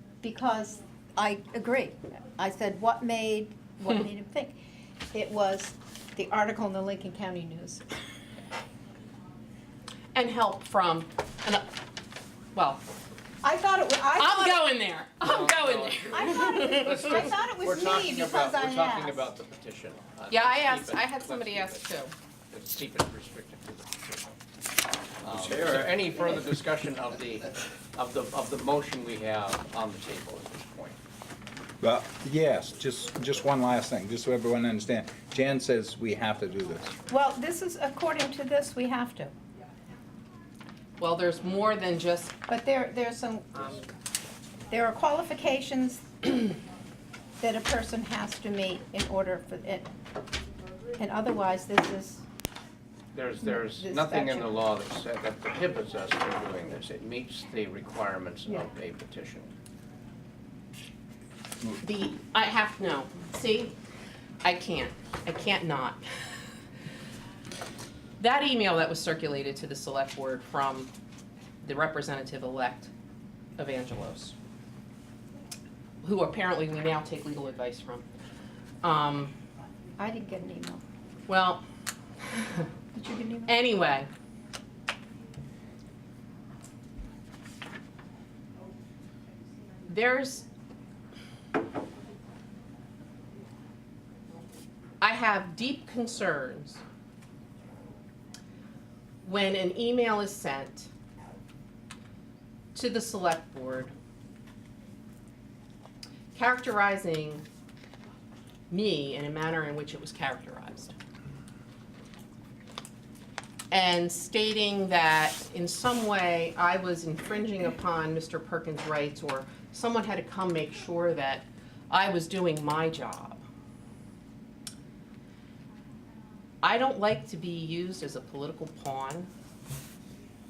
because I agree. I said, what made, what made him think? It was the article in the Lincoln County News. And help from, and, uh, well, I thought it was, I thought. I'm going there. I'm No, going no, there. it's- I thought it was, Let's I just- thought it we're was me talking because about- I asked. We're talking about the petition. Uh, Yeah, I let's keep asked, it- I had let's somebody keep ask it- too. Let's keep it restricted to the petition. Um, Is there any further discussion of the, of the, of the motion we have on the table at this point? Well, yes, just, just one last thing, just so everyone understands. Jan says we have to do this. Well, this is, according to this, we have to. Well, there's more than just, But there, there's some, um, there are qualifications that a person has to meet in order for it. And otherwise, this is, There's, there's This nothing in statute. the law that said, that prohibits us from doing this. It meets the requirements Yeah. of a petition. the, I have, no, see, I can't, I can't not. That email that was circulated to the select board from the representative-elect of Angelos, who apparently we now take legal advice from. Um, I didn't get an email. well, Did you get an email? anyway. There's. I have deep concerns when an email is sent to the select board characterizing me in a manner in which it was characterized and stating that in some way I was infringing upon Mr. Perkins' rights or someone had to come make sure that I was doing my job. I don't like to be used as a political pawn,